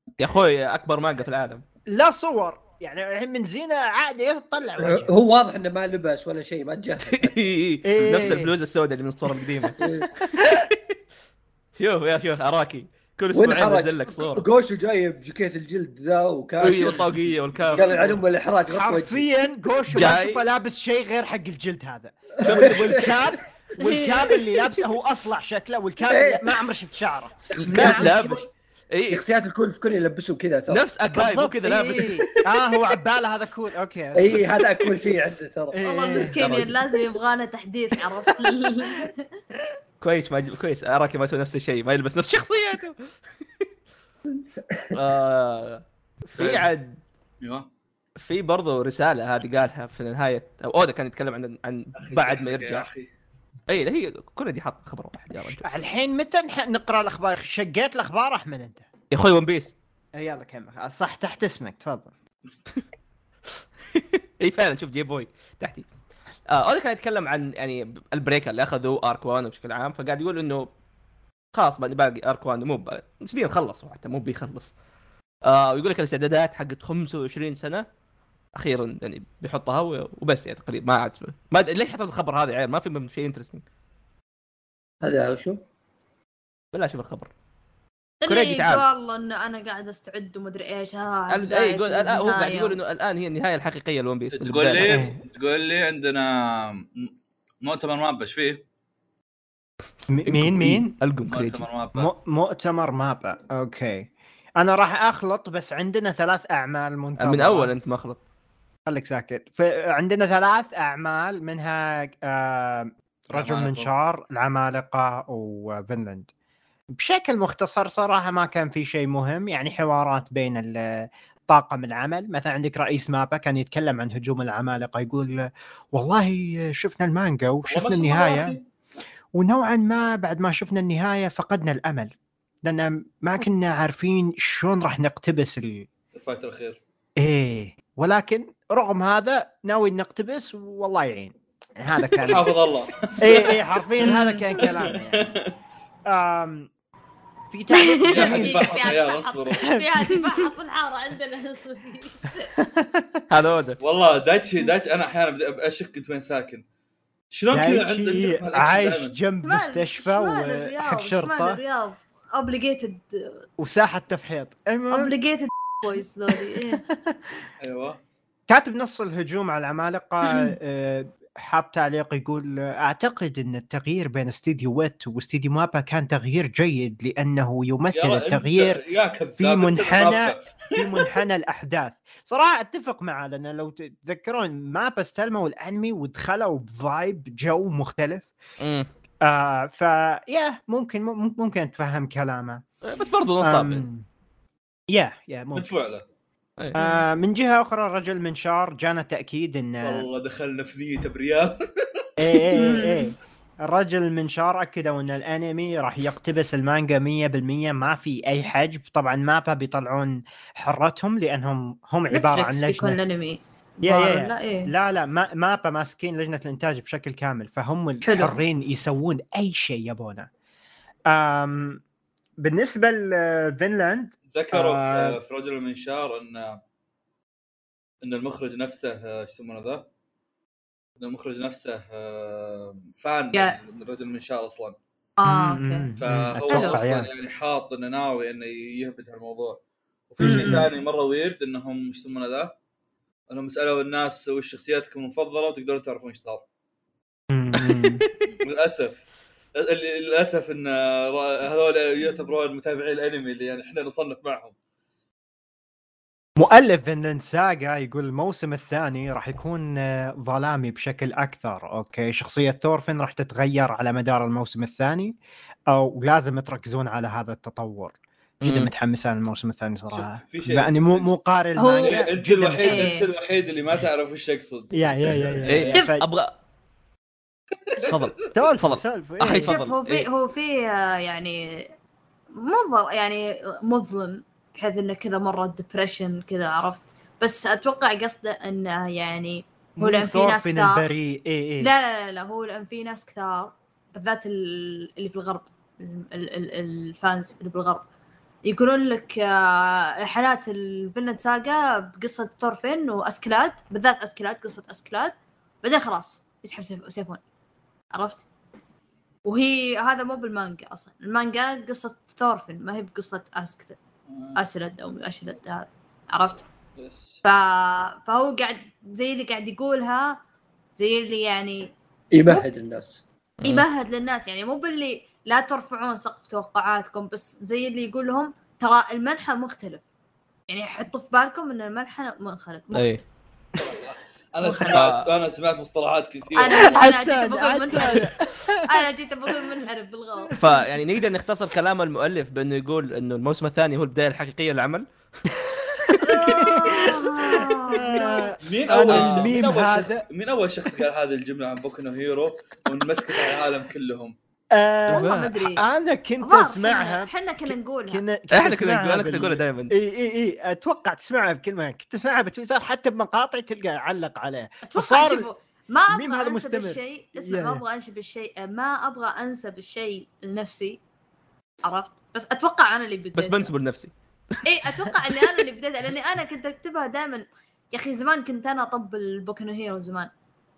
يا اخوي اكبر مانجا في العالم لا صور يعني الحين من زينه عادي أه، تطلع وجهه هو واضح انه ما لبس ولا شيء ما تجهز إيه. نفس البلوزه السوداء اللي من الصوره القديمه إيه. شوف يا شيخ اراكي كل وين اسبوعين حرج انزل لك صوره جوشو جايب جاكيت الجلد ذا ايوه وكاشف الطاقيه والكاب قال عن ام الاحراج غط وجهي حرفيا جوشو ما جاي. اشوفه لابس شيء غير حق الجلد هذا والكاب والكاب اللي لابسه هو اصلع شكله والكاب إيه. اللي ما عمري شفت شعره ما عمري لابس اي شخصيات الكل في كل يلبسهم كذا ترى نفس اكاي مو كذا لابس إيه. إيه. اه هو عباله هذا كول اوكي اي هذا اكل شيء عنده ترى إيه. والله مسكين لازم يبغانا تحديث عرفت كويس ما عجب- كويس اراكي ما يسوي نفس الشيء ما يلبس نفس شخصيته آه، في عاد ايوه في برضه رساله هذه قالها في نهايه او اودا كان يتكلم عن عن بعد ما يا يرجع اخي اي لا، هي كل دي حاط خبر واحد يا رجل الحين متى نح- نقرا الاخبار شقيت الاخبار احمد انت يا اخوي ون بيس إيه، يلا كمل صح تحت اسمك تفضل اي فعلا شوف جي بوي تحتي آه اودا كان يتكلم عن يعني البريك اللي اخذوه ارك 1 بشكل عام فقاعد يقول انه خلاص بعد باقي ارك 1 مو ب- نسبيا خلصوا حتى مو بيخلص آه ويقول لك الاستعدادات حقت 25 سنه اخيرا يعني بيحطها و- وبس يعني تقريبا ما عاد ما أدري ليه حطوا الخبر هذا يا عيال ما في منه شيء انترستنج هذا شو بلا شوف الخبر كوريجي اللي تعال. والله انه انا قاعد استعد ومدري ايش ها ال- اي يقول الان هو قاعد يقول انه الان هي النهايه الحقيقيه لون بيس تقول لي إيه. تقول لي عندنا م- مؤتمر ماب ايش فيه؟ مين مين؟ القم كريجي مؤتمر ماب مؤ- مؤتمر مابا اوكي انا راح اخلط بس عندنا ثلاث اعمال منتظره من اول انت ما خلط خليك ساكت فعندنا ثلاث اعمال منها آه، رجل العمالقة. منشار العمالقه وفنلند بشكل مختصر صراحه ما كان في شيء مهم يعني حوارات بين ال- طاقم العمل مثلا عندك رئيس مابا كان يتكلم عن هجوم العمالقه يقول والله شفنا المانجا وشفنا النهايه ونوعا ما بعد ما شفنا النهايه فقدنا الامل لان ما كنا عارفين شلون راح نقتبس ال... الفايت الاخير ايه ولكن رغم هذا ناوي نقتبس والله يعين يعني هذا كان حافظ الله اي اي حرفيا هذا كان كلامه يعني آم، في تعليق جميل في عاد حط الحاره عندنا هذا اودا والله دايتشي دايتشي انا احيانا بدي اشك انت وين ساكن شلون كذا عندك دايتشي دقمة الأكشن عايش دايماً؟ جنب مستشفى وحق شرطه الرياض اوبليجيتد وساحه تفحيط المهم اوبليجيتد بويز ذولي إيه. ايوه كاتب نص الهجوم على العمالقه آه، حاب تعليق يقول آه، اعتقد ان التغيير بين استديو ويت واستديو مابا كان تغيير جيد لانه يمثل يلا أنت- التغيير يا كذاب في أنت منحنى مابا. في منحنى الاحداث صراحه اتفق معه لان لو تتذكرون مابا استلموا الانمي ودخلوا بفايب جو مختلف أمم. آه فيا ممكن مم- ممكن اتفهم كلامه بس برضه نصاب يعني. أم، يا يا ممكن مدفوع له إيه. آه من جهه اخرى الرجل منشار جانا تاكيد انه والله دخلنا في نيته بريال ايه ايه ايه الرجل من شار اكدوا ان الانمي راح يقتبس المانجا 100% ما في اي حجب طبعا مابا بيطلعون حرتهم لانهم هم عباره عن نتفلكس بيكون لجنه انمي يا يا يا. لا ايه لا لا ما مابا ماسكين لجنه الانتاج بشكل كامل فهم حلو. حرين يسوون اي شيء يبونه أم بالنسبه لفنلاند ذكروا آه. في- في رجل المنشار ان ان المخرج نفسه آه، ايش يسمونه ذا المخرج نفسه آه، فان يا. من الرجل منشار اصلا اه مم، اوكي مم، فهو حلو. اصلا يعني. يعني حاط انه ناوي انه يهبط هالموضوع وفي مم. شيء ثاني مره ويرد انهم ايش يسمونه ذا؟ انهم سالوا الناس وش شخصياتكم المفضله وتقدرون تعرفون ايش صار مم، مم. للاسف اللي- للاسف ان را- آه، هذول يعتبرون متابعي الانمي اللي يعني احنا نصنف معهم مؤلف فينلاند ساغا يقول الموسم الثاني راح يكون آه، ظلامي بشكل اكثر اوكي شخصيه ثورفين راح تتغير على مدار الموسم الثاني او لازم تركزون على هذا التطور جدا مم. متحمس على الموسم الثاني صراحه شوف، في شيء- يعني مو مو قارئ هو- المانجا انت جداً الوحيد متحمس. انت الوحيد اللي ما تعرف وش اقصد يا يا يا- يا ايه يا شوف، ف- ابغى تفضل سولفوا تفضل. سولفوا أحد إيه. تفضل. شوف هو في إيه. هو في آه، يعني مظلم يعني مظلم بحيث انه كذا مره ديبرشن كذا عرفت بس اتوقع قصده انه يعني هو لأن في ناس ثورفين كثار. البريء إيه، اي اي لا لا لا, لا هو لان في ناس كثار بالذات ال- اللي في الغرب ال- ال- ال- الفانز اللي بالغرب يقولون لك آه، حالات الفينland ساقا بقصه ثورفين واسكلاد بالذات اسكلاد قصه اسكلاد بعدين خلاص يسحب سيف- سيفون عرفت؟ وهي هذا مو بالمانجا اصلا المانجا قصه ثورفين ما هي بقصه اسكلاد اسلد او اشلد هذا عرفت؟ يس. ف... فهو قاعد زي اللي قاعد يقولها زي اللي يعني يمهد الناس إيه. مم. يمهد للناس يعني مو باللي لا ترفعون سقف توقعاتكم بس زي اللي يقول لهم ترى المنحى مختلف يعني حطوا في بالكم ان المنحى مختلف إيه. ايه انا سمعت انا سمعت مصطلحات كثير انا انا جيت عدنان، بقول منحرف انا جيت بقول منحرف بالغلط فيعني يعني نقدر نختصر كلام المؤلف بانه يقول انه الموسم الثاني هو البدايه الحقيقيه للعمل آه، مين أنا اول الميم مين أول هذا- شخص مين اول شخص قال هذه الجمله عن بوكو نو هيرو وانمسكت على العالم كلهم آه، والله ما ادري انا كنت الظاهر اسمعها احنا كنا نقولها كنا احنا إيه، كنا أسمعها نقول انا كنت بال- اقوله دائما اي اي اي اتوقع تسمعها بكلمه كنت اسمعها بتويتر حتى بمقاطع تلقى علق عليه اتوقع فصار- شوفوا ما ميم هذا ابغى انسب مستمر. الشيء اسمع يا- ما يا. ابغى انسب الشيء ما ابغى انسب الشيء لنفسي عرفت بس اتوقع انا اللي بديت بس بنسبه لنفسي اي اتوقع اني انا اللي بديتها لاني انا كنت اكتبها دائما يا اخي زمان كنت انا اطبل البوكينو هيرو زمان